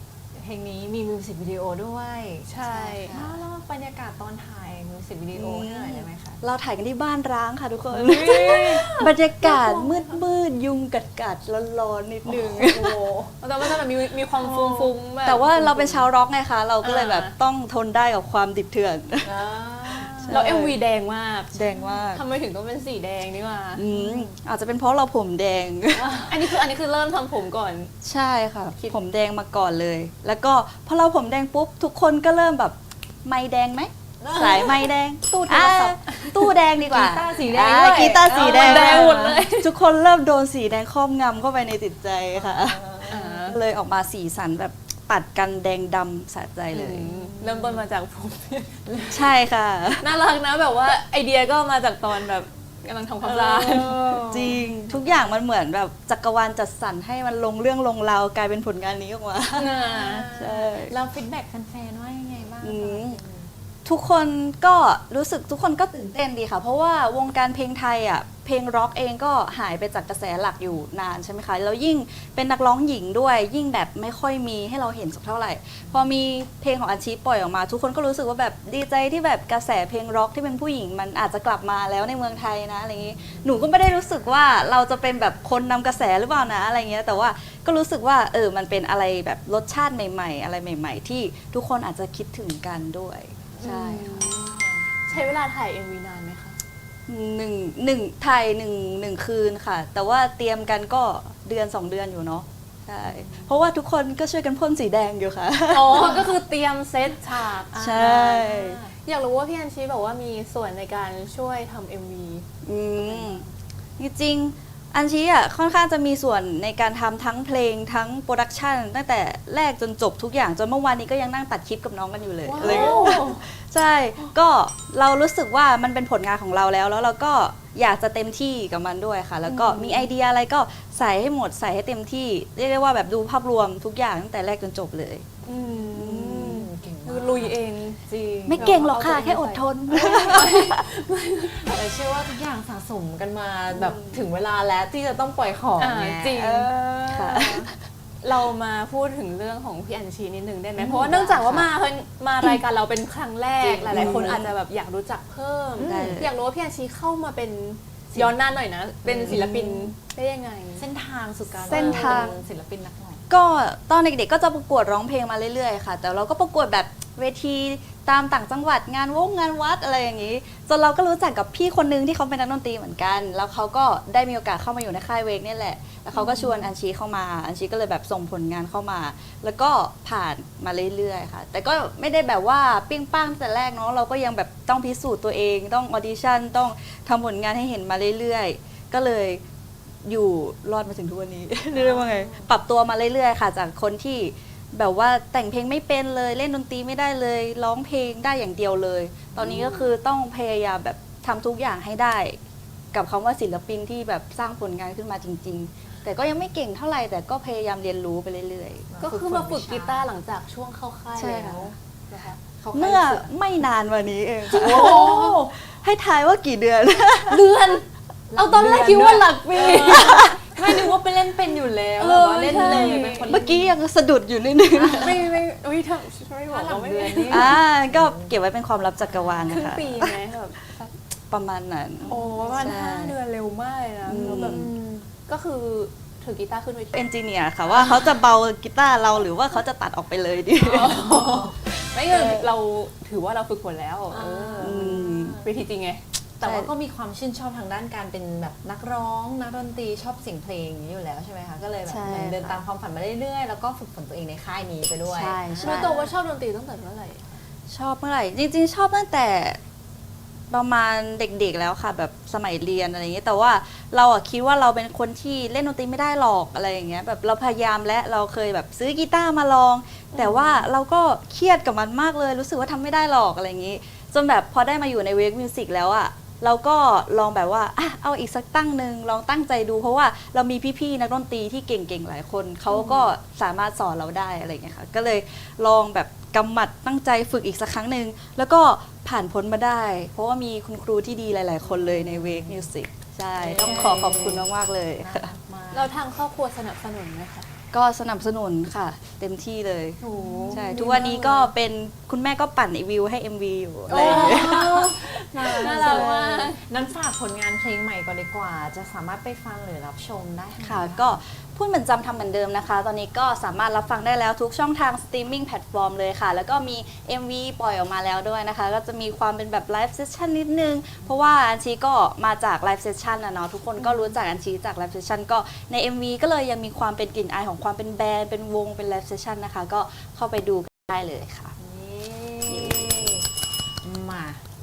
ลงนี้มีมิวสิกวิดีโอด้วยใช่อ้าวแล้วบรรยากาศตอนถ่ายมิวสิกวิดีโอให้หน่อยได้ไหมคะ เราถ่ายกันที่บ้านร้างค่ะทุกคน บรรยากาศมืดๆยุงกัดกัดๆร้อนๆนิดนึง โอ้โหแต่ว่าจะแบบมีมีความฟุ้งๆแบบ แต่ว่าเราเป็นชาวร็อกไงคะ เราก็เลยแบบอ่า ต้องทนได้กับความดิบเถื่อนเรา เอ็มวีแดงมากแดงมากทำไมถึงต้องเป็นสีแดงนี่มาอืมอาจจะเป็นเพราะเราผมแดง อันนี้คืออันนี้คือเริ่มทำผมก่อน ใช่ค่ะผมแดงมาก่อนเลย แล้วก็พอเราผมแดงปุ๊บ ทุกคนก็เริ่มแบบไม่แดงไหมสายไม่แดง ตู้โทรศัพท์อ่าตู้แดงดีกว่ากีตาร์สีแดงอ่าด้วยกีตาร์สีแดงเออมันแดงหมดเลย ทุกคนเริ่มโดนสีแดงครอบงำเข้าไปในจิตใจค่ะอ่าเลยออกมาสีสันแบบ ตัดกันแดงดำสะใจเลย เริ่มต้นมาจากผมใช่ค่ะ น่ารักนะแบบว่าไอเดียก็มาจากตอนแบบกำลังทำความสะอาดจริงทุกอย่างมันเหมือนแบบจักรวาลจัดสรรให้มันลงเรื่องลงราวกลายเป็นผลงานนี้ออกมาใช่เราฟีดแบ็กแฟนๆว่ายังไงบ้างอืมคะ ทุกคนก็รู้สึกทุกคนก็ตื่นเต้นดีค่ะ เพราะว่าวงการเพลงไทยอะเพลงร็อกเองก็หายไปจากกระแสหลักอยู่นานใช่ไหมคะแล้วยิ่งเป็นนักร้องหญิงด้วย ยิ่งแบบไม่ค่อยมีให้เราเห็นสักเท่าไหร่ พอมีเพลงของอาชีพปล่อยออกมา ทุกคนก็รู้สึกว่าแบบดีใจที่แบบกระแสเพลงร็อกที่เป็นผู้หญิงมันอาจจะกลับมาแล้วในเมืองไทยนะอะไรอย่างนี้หนูก็ไม่ได้รู้สึกว่าเราจะเป็นแบบคนนำกระแสหรือเปล่านะอะไรเงี้ยแต่ว่าก็รู้สึกว่าเออมันเป็นอะไรแบบรสชาติใหม่ ๆ อะไรใหม่ ๆ ที่ทุกคนอาจจะคิดถึงกันด้วย ใช่ค่ะใช้เวลาถ่าย MV นานไหมคะ หนึ่งหนึ่งไทยหนึ่งหนึ่งคืนค่ะ แต่ว่าเตรียมกันก็เดือนสองเดือนอยู่เนาะใช่เพราะว่าทุกคนก็ช่วยกันพ่นสีแดงอยู่ค่ะ อ๋อ ก็คือเตรียมเซตฉากใช่ อยากรู้ว่าพี่อัญชีบอกว่ามีส่วนในการช่วยทำ MV อืมจริงๆ อันชี้อะค่อนข้างจะมีส่วนในการทำทั้งเพลงทั้งโปรดักชันตั้งแต่แรกจนจบทุกอย่าง จนเมื่อวานนี้ก็ยังนั่งตัดคลิปกับน้องกันอยู่เลยว้าวอะไรอย่างเงี้ย ใช่ ก็เรารู้สึกว่ามันเป็นผลงานของเราแล้ว แล้วเราก็อยากจะเต็มที่กับมันด้วยค่ะ แล้วก็มีไอเดียอะไรก็ใส่ให้หมดใส่ให้เต็มที่ เรียกได้ว่าแบบดูภาพรวมทุกอย่างตั้งแต่แรกจนจบเลย อืมเก่งคืมาอก ลุยเองจริงไม่เก่งหรอกค่ะเอาตัวเองแค่อดทน แต่เชื่อว่าทุกอย่างสะสมกันมาแบบถึงเวลาแล้วที่จะต้องปล่อยของอ่าไงจริงเออค่ะ เรามาพูดถึงเรื่องของพี่อัญชีนิดนึงได้ไหมอืมเพราะว่าเนื่องจากว่ามาเพิ่งมารายการเราเป็นครั้งแรจริกงหลายๆ คนอาจจะแบบอยากรู้จักเพิ่ม ได้เลยอยากรู้ว่าพี่อัญชีเข้ามาเป็นย้อนหน้าหน่อยนะ เป็นศิลปินได้ยังไง เส้นทางสู่การเส้นทางเป็นศิลปินนักร้อง ก็ตอนเด็กๆก็จะประกวดร้องเพลงมาเรื่อยๆค่ะ แต่เราก็ประกวดแบบ เวทีตามต่างจังหวัดงานวงงานวัดอะไรอย่างนี้จนเราก็รู้จักกับพี่คนนึงที่เขาเป็นนักดนตรีเหมือนกัน แล้วเขาก็ได้มีโอกาสเข้ามาอยู่ในค่ายเวกนี่แหละ แล้วเขาก็ชวนอัญชีเข้ามา อัญชีก็เลยแบบส่งผลงานเข้ามา แล้วก็ผ่านมาเรื่อยๆค่ะ แต่ก็ไม่ได้แบบว่าปิ้งป้างตั้งแต่แรกเนาะเราก็ยังแบบต้องพิสูจน์ตัวเองต้องออดิชั่นต้องทำผลงานให้เห็นมาเรื่อยๆ ก็เลยอยู่รอดมาถึงทุกวันนี้เรียกว่าไงปรับตัวมาเรื่อยๆ ค่ะ จากคนที่ แบบว่าแต่งเพลงไม่เป็นเลยเล่นดนตรีไม่ได้เลยร้องเพลงได้อย่างเดียวเลย ตอนนี้ก็คือต้องพยายามแบบทำทุกอย่างให้ได้ กับคำว่าศิลปินที่แบบสร้างผลงานขึ้นมาจริง ๆ แต่ก็ยังไม่เก่งเท่าไหร่แต่ก็พยายามเรียนรู้ไปเรื่อยก็คือมาฝึกกีตาร์หลังจากช่วงเข้าค่ายใช่แล้ค่ะ วนะคะๆเมื่อไม่นานวันนี้เองค่ะโอ้โหให้ทายว่ากี่เดือน เดือน เอาตอนแรกคิดว่าหลักปี ไม่นึกว่าไปเล่นเป็นอยู่แล้วเอแบอบว่าเล่นเลยใช่เป็นคนเมื่อกี้ยังสะดุดอยู่นิดนึงไม่ไม่อุ้ยทำไม่บอกถ้าหลัว่างไม่เดือนมีนี่อ่าก็เก็บไว้เป็นความลับจักรวาลคนะรึ่งคะปีไหมแบบประมาณนั้นโอ้ประมาณใช่ห้าเดือนเร็วมากเลยนะอืมแล้วแบบก็คือถือกีตาร์ขึ้นไปเอนจิเนียร์ค่ะว่าเขาจะเบากีตาร์เราหรือว่าเขาจะตัดออกไปเลยดี ไม่คือเราถือว่าเราฝึกฝนแล้วเออมเวทีจริงไง แต่ว่าก็มีความชื่นชอบทางด้านการเป็นแบบนักร้องนักดนตรีชอบเสียงเพลงอย่างนี้อยู่แล้วใช่ไหมคะก็เลยแบบใช่เหมือนเดินค่ะตามความฝันมาเรื่อยๆแล้วก็ฝึกฝนตัวเองในค่ายนี้ไปด้วยใช่รู้ใช่ตัวว่าชอบดนตรีตั้งแต่เมื่อไหร่ ชอบเมื่อไหร่ จริง ๆ ชอบตั้งแต่ประมาณเด็กๆแล้วค่ะ แบบสมัยเรียนอะไรอย่างเงี้ยแต่ว่าเราอะคิดว่าเราเป็นคนที่เล่นดนตรีไม่ได้หรอกอะไรอย่างเงี้ยแบบเราพยายามและเราเคยแบบซื้อกีตาร์มาลอง แต่ว่าเราก็เครียดกับมันมากเลย รู้สึกว่าทำไม่ได้หรอกอะไรอย่างงี้ จนแบบพอได้มาอยู่ในเวกมิวสิกแล้วอะ เราก็ลองแบบว่าอะเอาอีกสักตั้งหนึ่งลองตั้งใจดู เพราะว่าเรามีพี่ๆนักดนตรีที่เก่งๆหลายคนเขาก็สามารถสอนเราได้อะไรอย่างเงี้ยค่ะก็เลยลองแบบกำหมัดตั้งใจฝึกอีกสักครั้งหนึ่งแล้วก็ผ่านพ้นมาได้ เพราะว่ามีคุณครูที่ดีหลาย ๆ คนเลยในเวกมิวสิกใช่ ต้องขอขอบคุณมากๆเลยน่าค่ะรักมากเราทางครอบครัวสนับสนุนไหมคะ ก็สนับสนุนค่ะ เต็มที่เลยโอ้ใช่ทุกวันนี้ก็เป็นคุณแม่ก็ปั่นไอวิวให้ MV อยู่อะไรอย่างเงี้ย น่ารักมากนั้นฝากผลงานเพลงใหม่ก่อนดีกว่า จะสามารถไปฟังหรือรับชมได้ทางไหนค่ะก็ พูดเหมือนจำทำเหมือนเดิมนะคะ ตอนนี้ก็สามารถรับฟังได้แล้วทุกช่องทางสตรีมมิ่งแพลตฟอร์มเลยค่ะ แล้วก็มี MV ปล่อยออกมาแล้วด้วยนะคะ ก็จะมีความเป็นแบบไลฟ์เซสชันนิดนึง เพราะว่าอันชีก็มาจากไลฟ์เซสชันนะเนาะทุกคนก็รู้จักอันชีจากไลฟ์เซสชันก็ใน MV ก็เลยยังมีความเป็นกลิ่นอายของความเป็นแบรนด์เป็นวงเป็นไลฟ์เซสชันนะคะ ก็เข้าไปดูกันได้เลยค่ะ